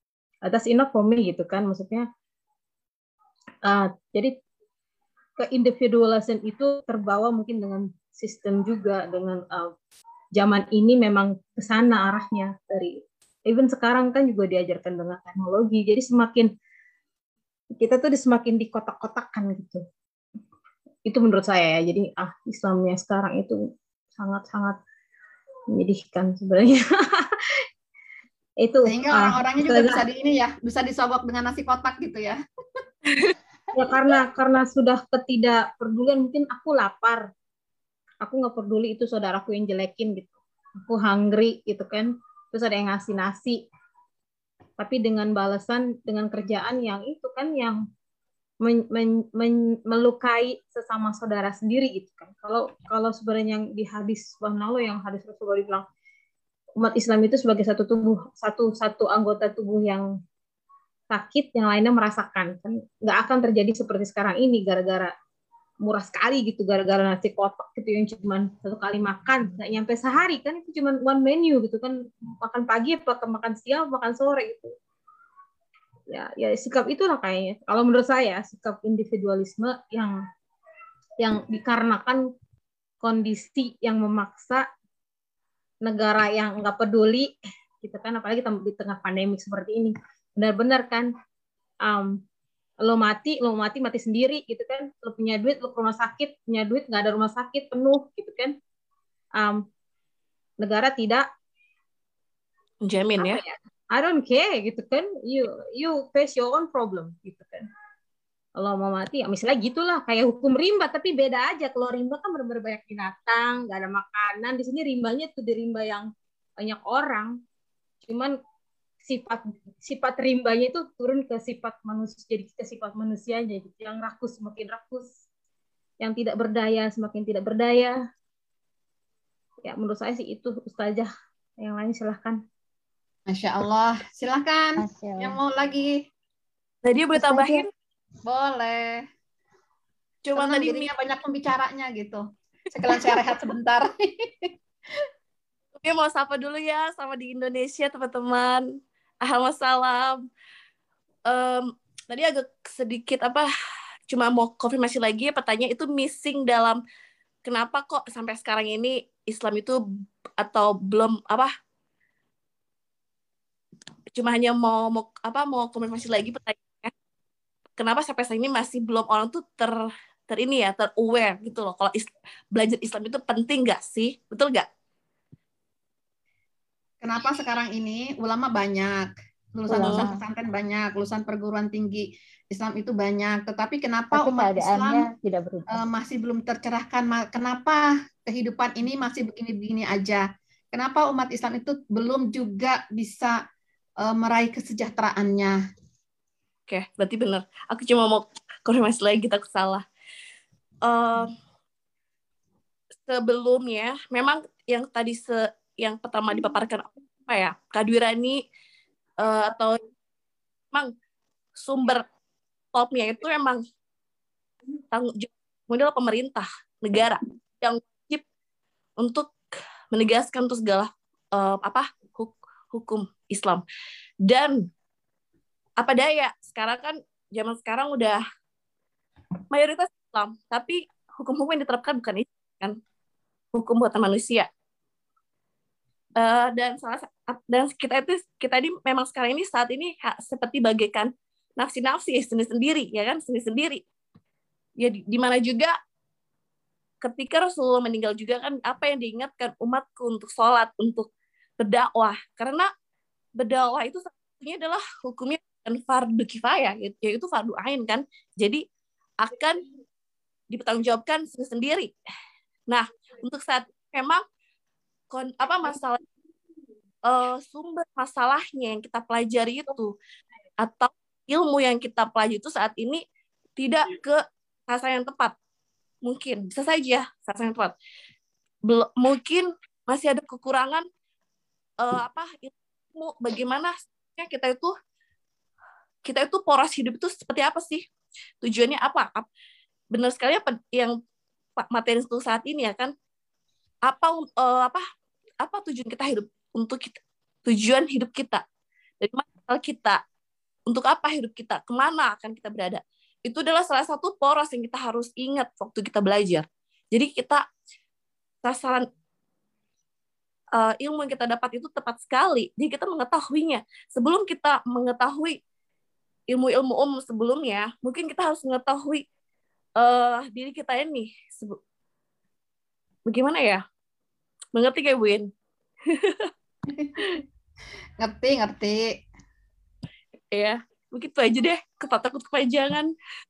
Atas enough for me gitu kan maksudnya. Uh, jadi keindividualisan itu terbawa mungkin dengan sistem juga dengan uh, zaman ini memang ke sana arahnya dari even sekarang kan juga diajarkan dengan teknologi. Jadi semakin kita tuh semakin dikotak-kotakkan gitu. Itu menurut saya ya jadi ah Islamnya sekarang itu sangat-sangat menyedihkan sebenarnya. Itu Sehingga ah, orang-orangnya juga bisa di ini ya, bisa disogok dengan nasi kotak gitu ya. ya karena karena sudah ketidakpedulian mungkin aku lapar. Aku nggak peduli itu saudaraku yang jelekin gitu. Aku hungry gitu kan. Terus ada yang ngasih nasi. Tapi dengan balasan dengan kerjaan yang itu kan yang men- men- men- melukai sesama saudara sendiri gitu kan. Kalau kalau sebenarnya yang di hadis subhanallah yang hadis Rasulullah bilang umat Islam itu sebagai satu tubuh satu satu anggota tubuh yang sakit yang lainnya merasakan kan nggak akan terjadi seperti sekarang ini gara-gara murah sekali gitu gara-gara nasi kotak gitu yang cuma satu kali makan nggak nyampe sehari kan itu cuma one menu gitu kan. Makan pagi apa makan siang makan sore gitu ya ya sikap itulah kayaknya. Kalau menurut saya sikap individualisme yang yang dikarenakan kondisi yang memaksa negara yang nggak peduli gitu kan apalagi di tengah pandemi seperti ini. Benar-benar kan um, lo mati lo mati mati sendiri gitu kan. Lo punya duit lo ke rumah sakit punya duit nggak ada rumah sakit penuh gitu kan. Um, negara tidak Menjamin ya. ya, I don't care gitu kan. You you face your own problem gitu kan. Kalau mau mati ya misalnya gitulah kayak hukum rimba tapi beda aja. Kalau rimba kan benar-benar banyak binatang nggak ada makanan. Di sini rimbanya tuh di rimba yang banyak orang. Cuman sifat sifat rimbanya itu turun ke sifat manusia jadi ke sifat manusianya gitu. Yang rakus semakin rakus. Yang tidak berdaya semakin tidak berdaya. Ya menurut saya sih itu ustazah. Yang lain silahkan Masya Allah. Silahkan. Masya Yang Allah. mau lagi? Tadi boleh tambahin, Boleh. cuma Senang tadi jadinya banyak pembicaranya gitu. Sekalian saya rehat sebentar. Oke, mau sapa dulu ya sama di Indonesia teman-teman. Alhamdulillah. Em, tadi agak sedikit apa? Cuma mau konfirmasi lagi pertanyaan itu missing dalam kenapa kok sampai sekarang ini Islam itu atau belum apa? Cuma hanya mau mau apa mau konfirmasi lagi pertanyaannya. Kenapa sampai saat ini masih belum orang tuh ter ter ini ya ter aware gitu loh kalau is- belajar Islam itu penting gak sih betul gak Kenapa sekarang ini ulama banyak, lulusan-lulusan pesantren banyak, lulusan perguruan tinggi Islam itu banyak, tetapi kenapa Tapi umat Islam tidak berubah. eh, masih belum tercerahkan? Kenapa kehidupan ini masih begini-begini aja? Kenapa umat Islam itu belum juga bisa eh, meraih kesejahteraannya? Oke, berarti benar. Aku cuma mau konfirmasi lagi kita salah. Eh, sebelumnya, memang yang tadi se yang pertama dipaparkan apa ya, Kak Dwirani eh, atau memang sumber topnya itu memang tanggung jawab model pemerintah negara yang wajib untuk menegaskan untuk segala eh, apa huk- hukum Islam. Dan apa daya? Sekarang kan zaman sekarang udah mayoritas Islam, tapi hukum-hukum yang diterapkan bukan itu kan? Hukum buatan manusia. Uh, dan salah dan kita itu kita ini memang sekarang ini saat ini seperti bagaikan nafsi-nafsi sendiri sendiri ya kan? Sendiri sendiri. Ya di, di mana juga ketika Rasulullah meninggal juga kan apa yang diingatkan umatku untuk sholat untuk berdakwah. Karena berdakwah itu satunya adalah hukumnya dan fardu kifayah yaitu fardu ain kan. Jadi akan dipertanggungjawabkan sendiri. Nah untuk saat memang kon, apa masalah uh, sumber masalahnya yang kita pelajari itu atau ilmu yang kita pelajari itu saat ini tidak ke sasaran yang tepat. Mungkin bisa saja sasaran yang tepat. Bel mungkin masih ada kekurangan uh, apa ilmu bagaimana kita itu kita itu poros hidup itu seperti apa sih? Tujuannya apa? Benar sekali apa yang materi itu saat ini ya kan? Apa uh, apa apa tujuan kita hidup untuk kita, tujuan hidup kita? Dari mana kita untuk apa hidup kita? Ke mana akan kita berada? Itu adalah salah satu poros yang kita harus ingat waktu kita belajar. Jadi kita sasaran uh, ilmu yang kita dapat itu tepat sekali. Jadi kita mengetahuinya. Sebelum kita mengetahui ilmu-ilmu umum sebelumnya mungkin kita harus mengetahui uh, diri kita ini. Bagaimana ya? Mengerti kayak Win? Ngerti ngerti. Ya begitu aja deh. Ketak takut kepanjangan.